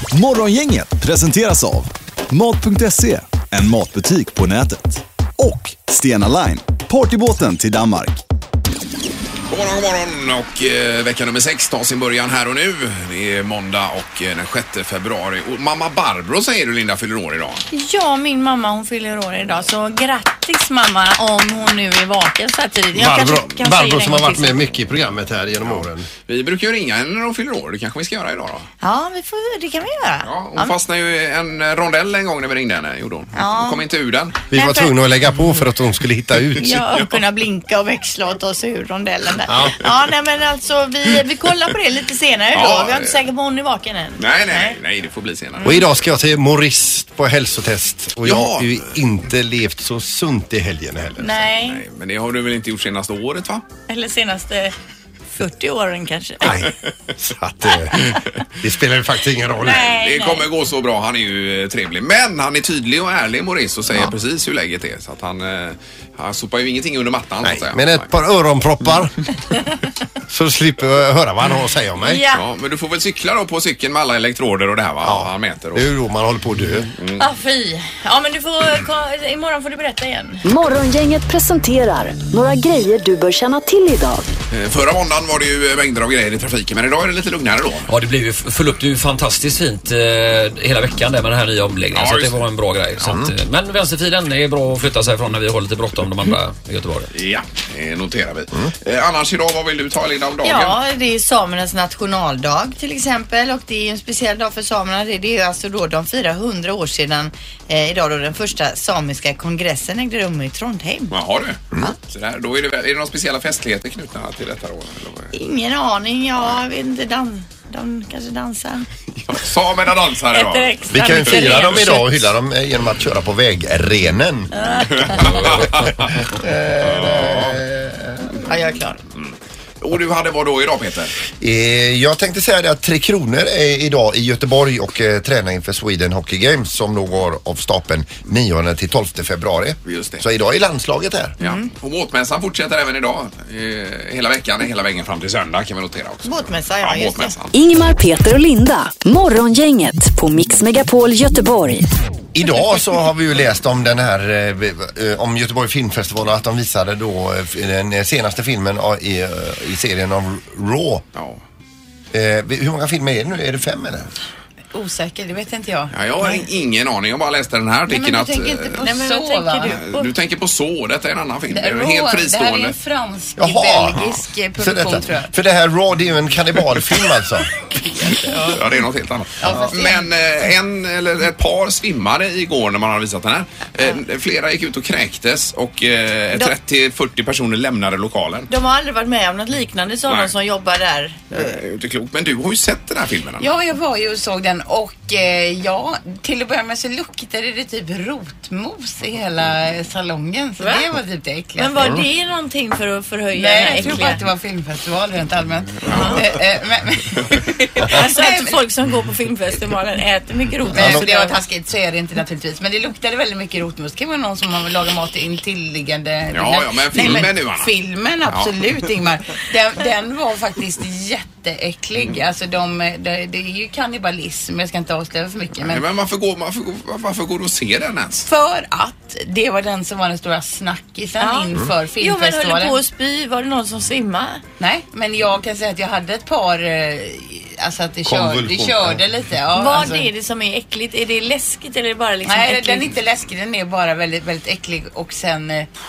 Morgongänget presenteras av Mat.se, en matbutik på nätet. Och Stena Line, partybåten till Danmark. God morgon, god morgon och eh, vecka nummer sex tar sin början här och nu. Det är måndag och eh, den 6 februari. Och mamma Barbro säger du Linda fyller år idag. Ja, min mamma hon fyller år idag så grattis mamma om hon nu är vaken så här tidigt. Jag Barbro, kanske kan säga Barbro det som en har gång varit till. med mycket i programmet här genom åren. Vi brukar ju ringa henne när hon fyller år. Det kanske vi ska göra idag då. Ja, vi får, det kan vi göra. Ja, hon fastnade ju i en eh, rondell en gång när vi ringde henne. Gjorde hon. Ja. hon kom inte ur den. Vi var Därför- tvungna att lägga på för att hon skulle hitta ut. Ja, och kunna blinka och växla och ta sig ur rondellen där. Ja, nej men alltså vi, vi kollar på det lite senare då. Ja, vi är inte det- säkra på om hon är vaken än. Nej, nej, nej, det får bli senare. Och idag ska jag till Morist på hälsotest och jag Ja. har ju inte levt så sunt i helgen heller. Nej, Nej, men det har du väl inte gjort senaste året va? eller senaste 40 åren kanske. Nej. Så att eh, det spelar ju faktiskt ingen roll. nej. Det kommer gå så bra. Han är ju eh, trevlig. Men han är tydlig och ärlig Maurice och säger precis hur läget är. Så att han, eh, han sopar ju ingenting under mattan så att Nej, säga. men ett par öronproppar så slipper jag höra vad han har att säga om mig. Ja, Ja, men du får väl cykla då på cykeln med alla elektroder och det här va? Ja. Han mäter och... Det är ju då man håller på att dö. Mm. ah, fy. Ja, men du får, ko- imorgon får du berätta igen. Morgongänget presenterar några grejer du bör känna till idag. Eh, Förra måndagen var det ju eh, mängder av grejer i trafiken men idag är det lite lugnare då. Ja, det blev ju, föll upp det ju fantastiskt fint eh, hela veckan där med den här nya omläggningen. Ja, så att det just var en bra grej. Så att, eh, men vänsterfilen är bra att flytta sig ifrån när vi har lite bråttom de andra i Göteborg. Ja, det noterar vi. Eh, Annars idag, vad vill du ta Linda om dagen? Ja, det är samernas nationaldag till exempel och det är ju en speciell dag för samerna. Det det är ju alltså då de firar 100 år sedan eh, idag då den första samiska kongressen ägde rum i Trondheim. Jaha du. Så där, då är, det, väl- är det några speciella festligheter knutna till detta då? eller vad är det? Ingen aning, ja, jag vet inte. Dan, de kanske dansar. Ja, Samerna dansar Äter idag. extra Vi kan ju mycket fira dem renkött. idag och hylla dem eh, genom att köra på vägrenen. Ja, jag är klar. Och du hade vad då idag Peter? Eh, Jag tänkte säga det att Tre Kronor är idag i Göteborg och eh, tränar inför Sweden Hockey Games som då går av stapeln 9 till 12 februari. Just det. Så idag är landslaget här. Ja. Och båtmässan fortsätter även idag. Eh, hela veckan, hela vägen fram till söndag kan vi notera också. Båtmässa, ja, just det. båtmässan. Ingmar, Peter och Linda. Morgongänget på Mix Megapol Göteborg. Idag så har vi ju läst om den här eh, v- eh, om Göteborg Filmfestival och att de visade då eh, f- den senaste filmen av- i, eh, i serien om Raw. Ja. Eh, vi- Hur många filmer är det nu? Är det fem eller? Osäker, det vet inte jag. Ja, jag har ingen aning. Jag bara läste den här Nej, artikeln men du att... tänker inte på Nej, men vad så, tänker va? du? eh, du tänker på så. Detta är en annan film. Det Det är är en helt rå, det här är fristående. en eh, fransk-belgisk Ja. Så produktion detta- tror jag. För det här Raw, det är ju en kannibalfilm alltså. Ja, det är något helt annat. Men eh, en eller ett par svimmade igår när man hade visat den här. Eh, Flera gick ut och kräktes och eh, De- 30-40 personer lämnade lokalen. De har aldrig varit med om något liknande, sa Nej. de som jobbar där. Eh, Det är inte klokt. Men du har ju sett den här filmen. Anna. Ja, jag var ju och såg den och eh, ja, till att börja med så luktade det typ rotmos i hela eh, salongen. Så Va? det var typ det äckliga. Men var det någonting för att förhöja den här Nej, jag tror bara äckliga? att det var filmfestival rent allmänt. Eh, eh, men- men- Alltså Nej, att men- folk som går på filmfestivalen äter mycket roligt. Nej, Alltså, för det var taskigt. Så är det inte naturligtvis. Men det luktade väldigt mycket rotmos. Det kan vara någon som har lagat mat i intilliggande... Ja, ja, men filmen nu, Anna. Filmen, absolut Ingmar. Den, den var faktiskt jätteäcklig. Mm. Alltså de, det, det är ju kannibalism. Jag ska inte avslöja för mycket. Nej, Men Men varför går, varför, går- varför går du och ser den ens? för att det var den som var den stora snackisen Ja. Mm. inför Jo men höll du filmfestivalen. på att spy? Var det någon som svimmade? Nej, men jag kan säga att jag hade ett par... eh, Alltså att det, kör, det Konvulsion. körde lite. Ja, Vad alltså. är det som är äckligt? Är det läskigt eller är det bara liksom Nej, äckligt? den är inte läskig. Den är bara väldigt, väldigt äcklig och sen... eh,